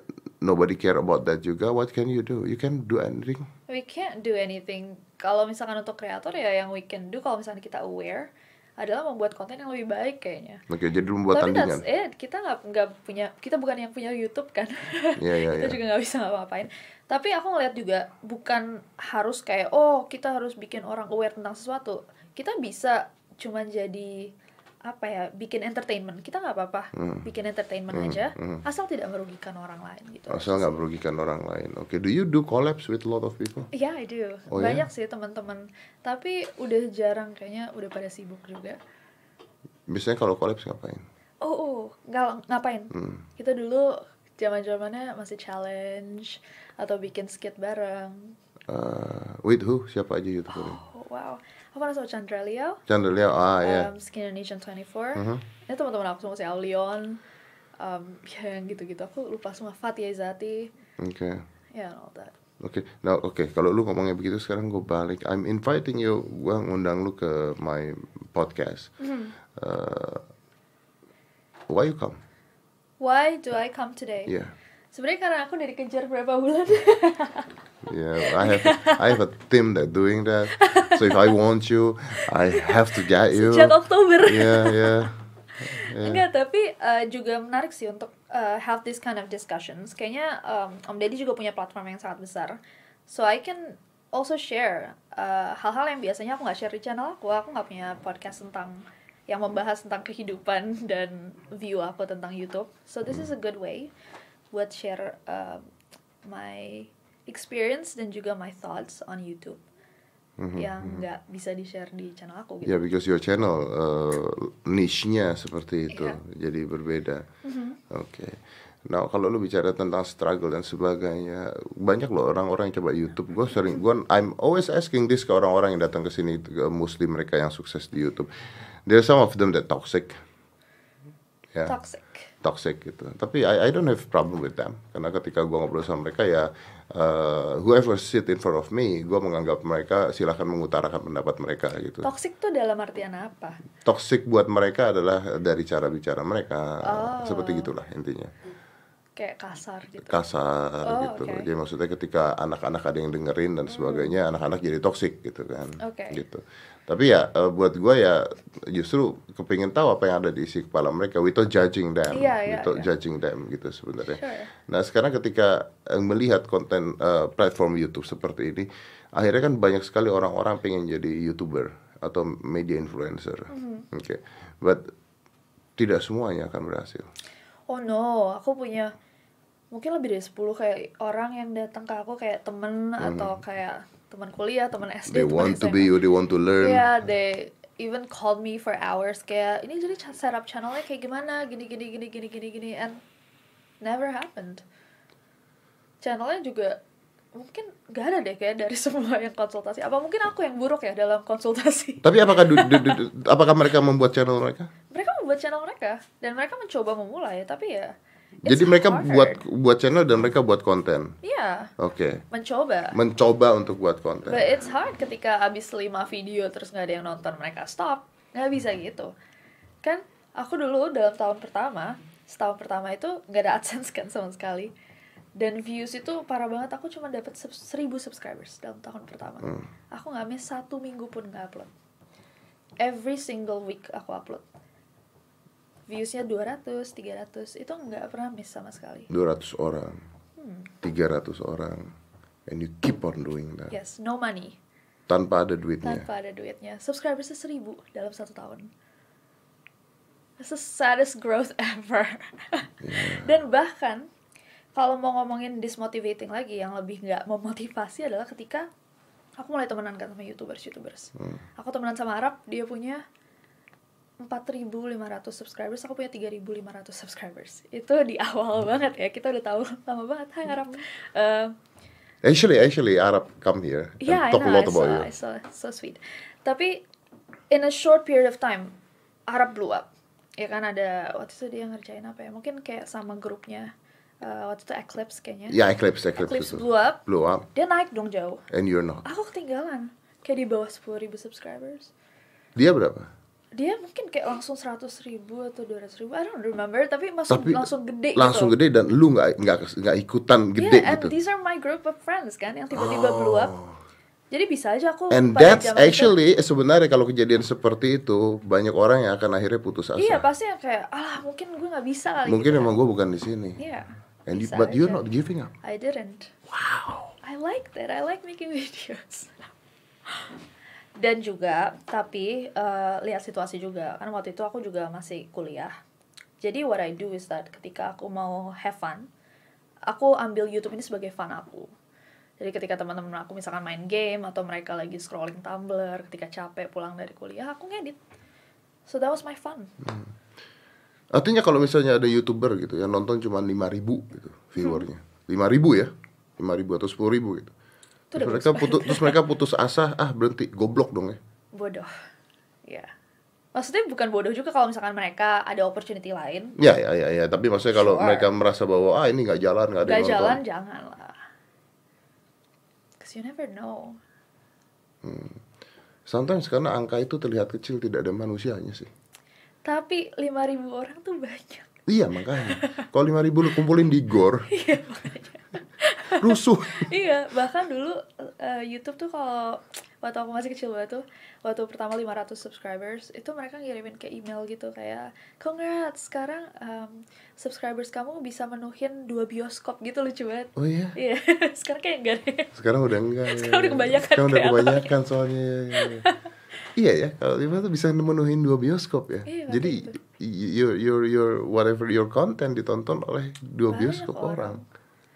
nobody care about that juga what can you do you can do anything We can't do anything. Kalau misalkan untuk kreator ya yang we can do kalau misalkan kita aware adalah membuat konten yang lebih baik kayaknya. oke jadi lu membuat Tapi tandingan that's it. Kita nggak nggak punya kita bukan yang punya YouTube kan. Iya, iya, iya. kita juga nggak bisa ngapa-ngapain. Tapi aku ngeliat juga bukan harus kayak oh kita harus bikin orang aware tentang sesuatu. Kita bisa cuman jadi apa ya bikin entertainment kita nggak apa-apa Hmm. bikin entertainment Hmm, aja hmm. asal tidak merugikan orang lain gitu asal nggak merugikan orang lain oke do you do collabs with a lot of people Iya, I do. Oh, ya? Banyak sih teman-teman. Tapi udah jarang kayaknya udah pada sibuk juga. biasanya kalau collabs ngapain Oh, oh nggak ngapain? Hmm. Kita dulu zaman-zamannya masih challenge atau bikin skit bareng. Eh, with who siapa aja youtuber Oh, wow. Aku pernah sama Chandra Liao, Chandra Liao ah ya um, Skin Indonesian 24. Mhm. Ini teman-teman aku semua si Aulion. Um, ya, yang gitu-gitu. Aku lupa semua Fatia Izati. oke Ya, and all that. Oke, nah oke kalau lu ngomongnya begitu sekarang gue balik. I'm inviting you, gue ngundang lu ke my podcast. Mm-hmm. Eh, why you come? Why do I come today? Yeah, Sebenarnya karena aku udah dikejar berapa bulan. yeah. I have I have a team that doing that. So if I want you, I have to get you. Sejak Oktober. Yeah, yeah. Enggak, tapi eh, juga menarik sih untuk eh, have this kind of discussions. Kayaknya em, Om Deddy juga punya platform yang sangat besar. So I can also share eh, hal-hal yang biasanya aku nggak share di channel aku. Aku nggak punya podcast tentang yang membahas tentang kehidupan dan view aku tentang YouTube. So this is a good way buat share eh, my experience dan juga my thoughts on YouTube Mhm, yang nggak bisa di share di channel aku gitu. Yeah, Ya, because your channel eh, niche-nya seperti itu, jadi berbeda. Oke. Nah, kalau lu bicara tentang struggle dan sebagainya, banyak loh orang-orang yang coba YouTube. Gue sering, gue I'm always asking this ke orang-orang yang datang ke sini, ke Muslim mereka yang sukses di YouTube. There are some of them that toxic. Ya Toxic. toxic gitu. Tapi I, I don't have problem with them karena ketika gua ngobrol sama mereka ya uh, whoever sit in front of me, gua menganggap mereka silahkan mengutarakan pendapat mereka gitu. Toxic tuh dalam artian apa? Toxic buat mereka adalah dari cara bicara mereka Oh. seperti gitulah intinya kayak kasar gitu. kasar Oh, gitu. oke. Hmm. Jadi maksudnya ketika anak-anak ada yang dengerin dan sebagainya, anak-anak jadi toksik gitu kan. Oke. Gitu. Tapi ya eh, buat gue ya justru kepingin tahu apa yang ada di isi kepala mereka without judging them, Iya, iya, without iya. judging them gitu sebenarnya. Sure. Nah sekarang ketika eh, melihat konten eh, platform YouTube seperti ini, akhirnya kan banyak sekali orang-orang pengen jadi youtuber atau media influencer, Hmm. oke, but tidak semuanya akan berhasil. Oh no, aku punya mungkin lebih dari 10 kayak orang yang datang ke aku kayak temen atau kayak teman kuliah, teman Hmm. SD, They teman want to SMA. be you, they want to learn. Yeah, they even called me for hours kayak ini jadi cha- setup channelnya kayak gimana gini gini gini gini gini gini and never happened. Channelnya juga mungkin gak ada deh kayak dari semua yang konsultasi. Apa mungkin aku yang buruk ya dalam konsultasi? Tapi apakah du- du- du- du- apakah mereka membuat channel mereka? mereka membuat channel mereka dan mereka mencoba memulai tapi ya it's Jadi mereka hard. buat buat channel dan mereka buat konten. Iya, Oke. mencoba Mencoba untuk buat konten. but it's hard ketika abis 5 video terus nggak ada yang nonton mereka stop nggak bisa gitu kan aku dulu dalam tahun pertama setahun pertama itu nggak ada adsense kan sama sekali dan views itu parah banget aku cuma dapat 1000 subscribers dalam tahun pertama aku nggak miss satu minggu pun nggak upload every single week aku upload viewsnya 200, 300 itu nggak pernah miss sama sekali 200 orang. 300 orang. And you keep on doing that. Yes, no money. Tanpa ada duitnya. Tanpa ada duitnya. Subscribersnya seribu dalam satu tahun. That's the saddest growth ever. Dan bahkan, kalau mau ngomongin dismotivating lagi, yang lebih nggak memotivasi adalah ketika aku mulai temenan kan sama YouTubers-YouTubers. Hmm. Aku temenan sama Arab, dia punya 4.500 subscribers, aku punya 3.500 subscribers. Itu di awal banget ya, kita udah tahu lama banget. Hai Arab. Eh, Actually, actually Arab come here and Yeah, I talk know. a uh, lot I about saw, you. I saw. So sweet. Tapi in a short period of time, Arab blew up. Ya kan ada waktu itu dia ngerjain apa ya? Mungkin kayak sama grupnya eh, waktu itu Eclipse kayaknya. Ya, Eclipse, Eclipse, Eclipse itu. blew up. Blow up Dia naik dong jauh. and you're not. Aku ketinggalan. Kayak di bawah 10.000 subscribers. Dia berapa? dia mungkin kayak langsung 100 ribu atau 200 ribu I don't remember tapi langsung Tapi langsung gede langsung gitu gede dan lu nggak nggak nggak ikutan gede yeah, and gitu these are my group of friends kan yang tiba-tiba blew up Oh. jadi bisa aja aku and pada that's zaman itu- actually eh, sebenarnya kalau kejadian seperti itu banyak orang yang akan akhirnya putus asa iya pasti yang kayak alah mungkin gue nggak bisa kali mungkin gitu kan. memang gue bukan di sini Iya, and you, bisa but you're aja. not giving up I didn't. Wow. I like that. I like making videos. Dan juga, tapi eh, lihat situasi juga. Karena waktu itu aku juga masih kuliah. Jadi what I do is that ketika aku mau have fun, aku ambil YouTube ini sebagai fun aku. Jadi ketika teman-teman aku misalkan main game atau mereka lagi scrolling Tumblr, ketika capek pulang dari kuliah, aku ngedit. So that was my fun. artinya kalau misalnya ada youtuber gitu yang nonton cuma 5000 ribu gitu viewernya 5000 ya 5000 atau 10000 gitu Itu udah terus mereka putus terus mereka putus asa ah berhenti goblok dong ya bodoh ya maksudnya bukan bodoh juga kalau misalkan mereka ada opportunity lain ya ya ya, ya. tapi maksudnya kalau Sure. mereka merasa bahwa ah ini nggak jalan nggak ada gak yang nonton jalan janganlah cause you never know sometimes karena angka itu terlihat kecil tidak ada manusianya sih tapi 5000 orang tuh banyak Iya makanya Kalau lima ribu lu kumpulin di gor Rusuh iya bahkan dulu eh, YouTube tuh kalau waktu aku masih kecil banget tuh waktu pertama 500 subscribers itu mereka ngirimin ke email gitu kayak congrats sekarang em, subscribers kamu bisa menuhin dua bioskop gitu lucu banget Oh iya iya sekarang kayak enggak deh Sekarang udah enggak ya. Sekarang udah kebanyakan Sekarang udah kayak apa kebanyakan soalnya ya, ya, ya. Iya ya Kalau lima tuh bisa memenuhin dua bioskop ya Iya, Jadi makanya y- your, your, your whatever your content ditonton oleh dua Banyak bioskop orang. orang.